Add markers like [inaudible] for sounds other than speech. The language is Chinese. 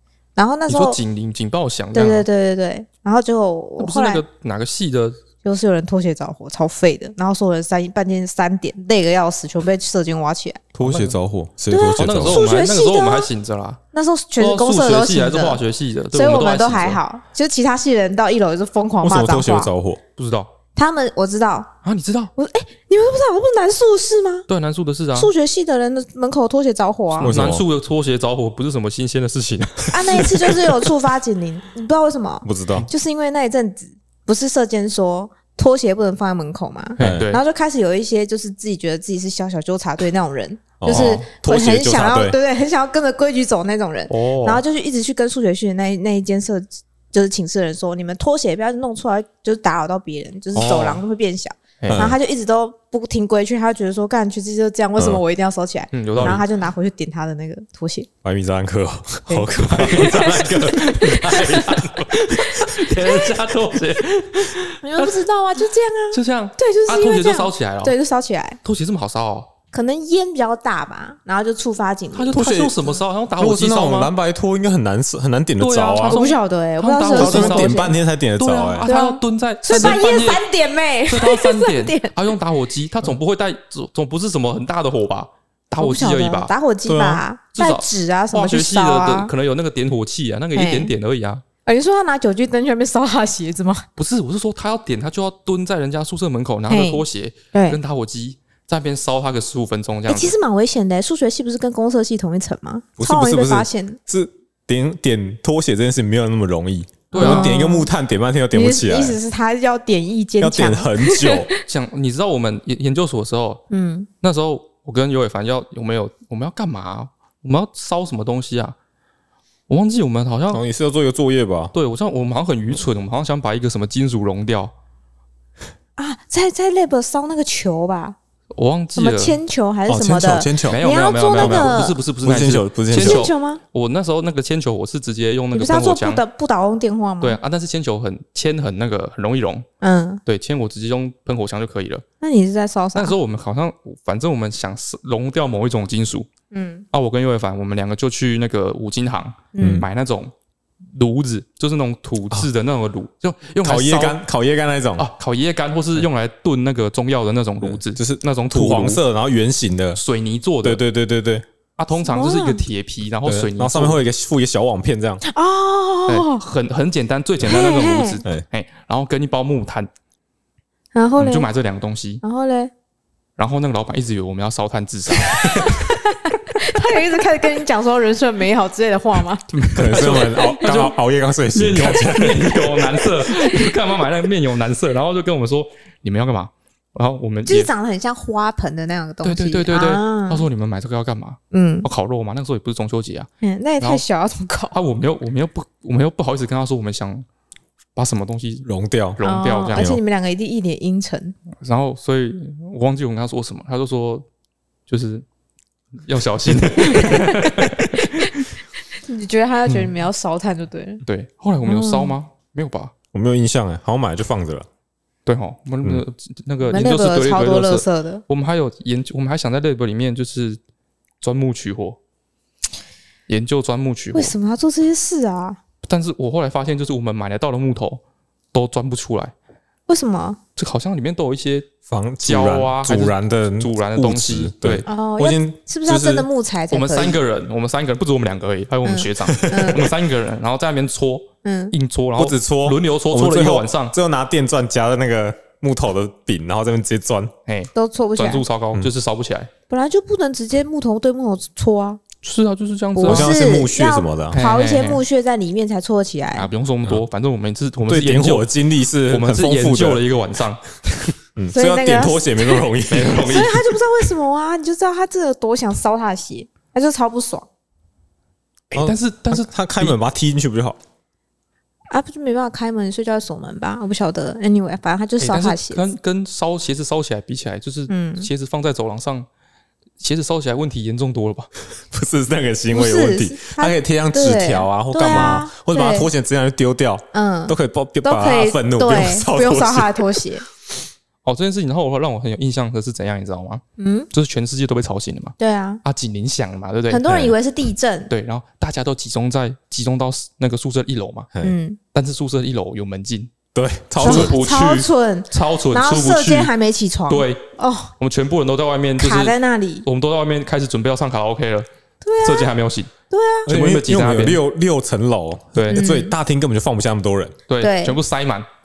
然后那你时说候，警铃警报响这对样啊，对对对对，然后结果我那不是后那来个哪个系的哦就是有人拖鞋着火，超废的。然后所有人三半夜三点累个要死，全部被射精挖起来。拖鞋着 [laughs] 火，谁拖哦，那个时候我们还数学系的啊那个时候我们还醒着啦，那时候全是不公知社道的都数学系醒还是化着，学系的，对所以我都们都还醒着，好。就其他系人到一楼就是疯狂为什骂么脏拖鞋话。着火？不知道他们我知道，啊，你知道你们都不知道，我不是南宿是吗？对南树的事啊，数学系的人的门口拖鞋着火啊！为什么南树的拖鞋着火不是什么新鲜的事情，啊，那一次就是有触发警铃，你不知道为什么，不知嗯道。就是因为那一阵子不是射箭说拖鞋不能放在门口嘛，哎 [laughs] 对然，后就开始有一些就是自己觉得自己是小小纠察队那种人，哦就是拖会鞋很纠想察要队对对，很想要跟着规矩走那种人，哦，然后就是一直去跟数学系的那那一间社就是寝室的人说，你们拖鞋不要弄出来，就是打扰到别人，就是走廊会变小。嘿然后他就一直都不听规矩，他就觉得说干全世界就这样，为什么我一定要收起来？嗯，有道然后理。他就拿回去点他的那个拖鞋，百米炸弹客哦，对好 [laughs] 可怕！百米炸弹客， [laughs] 给人家拖 [laughs] 鞋， [laughs] 我就不知道啊，就这样啊，就像 [laughs] 对，就啊，是因拖为鞋这就烧样，起来了。，对，就烧起来，拖鞋这么好烧哦，可能烟比较大吧，然后就触发警他力。就拖他鞋用什么烧？他用打如火果是机那烧种吗？蓝白拖，应该很难很难点得对啊着他我说啊，不晓得哎，我不知他道们然是后这什么东边点西，半天才点得着对哎啊，啊，他要蹲在所以三半更夜半三点妹，所以他要三三点点，他用打火机，他总不会带总总不是什么很大的火吧？打我火不机晓而已得吧？打火机对吧啊，至少带纸啊什化么去学系烧的啊的。可能有那个点火器啊，那个一嘿点点而已啊。哎，你说他拿酒精灯去那边烧他鞋子吗？不是，我是说他要点，他就要蹲在人家宿舍门口，拿着嘿拖鞋对跟，打火机在那边烧他个十五分钟这哎，样啊其子。实蛮危险的欸。数学系不是跟公社系同一层吗？不是超容易不被是不是发现。是点点拖鞋这件事情没有那么容易。对我啊嗯，点一个木炭，点半天又点你不的起来意，思是他要点意坚要强点？很久。 [laughs] 像你知道我们研研究所的时候，嗯，那时候我跟尤伟凡要有没有我们要干嘛啊、我们要烧什么东西啊？我忘记我们好像然哦后也是要做一个作业吧？对我像我们好像很愚蠢，我们好像想把一个什么金属熔掉，啊，在在 lab 烧那个球吧，我忘记什么了。哦铅球还是什么铅球，的？哦铅球，没有你没要有没有做没有那没有，个不是不是不那是一铅次。球，不是铅铅铅球，球吗？我那时候那个铅球，我是直接用那你个不是要喷做火不枪，倒不倒翁电话吗？对，啊，但是铅球很铅很那个很容易融，嗯，对，铅我直接用喷火枪就可以了。那你是在烧啥那时？候我们好像反正我们想是融掉某一种金属嗯啊，我跟尤伟凡我们两个就去那个五金行嗯嗯，买那种炉子，就是那种土制的那种炉，就用来哦烤椰烧干，烤椰干那一种，啊，烤椰干或是用来炖那个中药的那种炉子，就是那种土炉黄色，然后圆形的，水泥做的，对对对对对，啊，通常就是一什么个啊铁皮，然后对哦水泥然后上面会有一个附一个小网片 [laughs] 这样，对哦，很很简单，最简单的那种炉子，嘿嘿哎，然后跟一包木炭，然我后们哦嘞就，买这两个东西。然后嘞，然后那个老板一直以为我们要烧炭自杀， [laughs] 他有一直开始跟你讲说人生美好之类的话吗？可能是我们熬刚好熬夜刚睡醒面，啊有面有难色， [laughs] 干嘛买那个面有难色？然后就跟我们说你们要干嘛？然后我们就是也长得很像花盆的那样的东对西。对对对对，啊他说你们买这个要干嘛？嗯要烤肉吗？那个时候也不是中秋节啊，嗯，那也然后太小，要怎么搞？啊，我们又我们又不我们又不好意思跟他说我们想把什么东西融掉，融掉哦这样而且你们两个一定一脸阴沉。然后，所以我忘记我跟他说什么，他就说就是要小 [laughs] 心。你觉得他觉得你嗯们要烧炭就对了。对，后来我们有烧吗？嗯没有吧？我没有印象哎，好像买了就放着了，对哈，我们那嗯个那我个们研究那室个堆一超堆多垃垃圾，圾的，我们还有研究，我们还想在 lab 里面就是钻木取火，研究钻木取火为。什么要做这些事啊？但是我后来发现，就是我们买得到的木头都钻不出来，为什么？这好像里面都有一些防阻胶啊燃阻燃的阻燃的东西物质。对对，，哦，我已要经是不是要就是真的木材才我们可以三个人，我们三个人不止我们两个而已，还有我们嗯学长，我嗯们三个人，然后在那边搓，嗯，硬搓，然后不止搓，轮流搓，我搓们了一最个后晚上，最后拿电钻夹在那个木头的柄，然后这边直接钻，哎，都搓不起专来，注超高，嗯就是烧不起来。本来就不能直接木头对木头搓啊，是啊，就是这样子不好啊是像是木屑什么的啊。刨一些嘿嘿嘿木屑在里面才搓得起啊，来。不用说那么多，反正我们是，我们对是研点火究的，经历 [laughs] 是我们很是丰研富究了的，一个晚上，嗯，所所以以那要个点拖 [laughs] 鞋没那么容易，没容所易以。他就不知道为什么啊，你就知道他真的多想烧他的鞋，他就超不爽哎但是 [laughs] 但是他开门把它踢进去不就好？ [laughs] 啊，不就没办法开门，睡觉就锁门吧，我不晓得。Anyway，反正他就哎烧他的但鞋是子。跟跟烧鞋子烧起来比起来，就是嗯鞋子放在走廊上，鞋子烧起来问题严重多了吧？不是那个行不为有问是，题是，他可以贴上纸条啊，或干嘛啊，对啊或者把他对拖鞋直接拿去丢掉，嗯，都可以把都把可他以的愤怒对，用烧不用烧拖鞋。他的拖鞋。哦，这件事情，然后我让我很有印象的是怎样，你知道吗？嗯，就是全世界都被吵醒了嘛，对啊，啊，警铃响了嘛，对不很对？多人以为是地震，对，然后大家都集中在集中到那个宿舍一楼嘛，嗯，但是宿舍一楼有门禁，对，超超出不去超蠢，超蠢，然后出不射去箭。还没起床，对，哦，我们全部人都在外面，就是卡在那里，我们都在外面开始准备要上卡拉 OK 了，这间还没有醒，因全部为被因挤为在我那们有边，六六层楼，对嗯所以大厅根本就放不下那么多人，对，对全部塞满，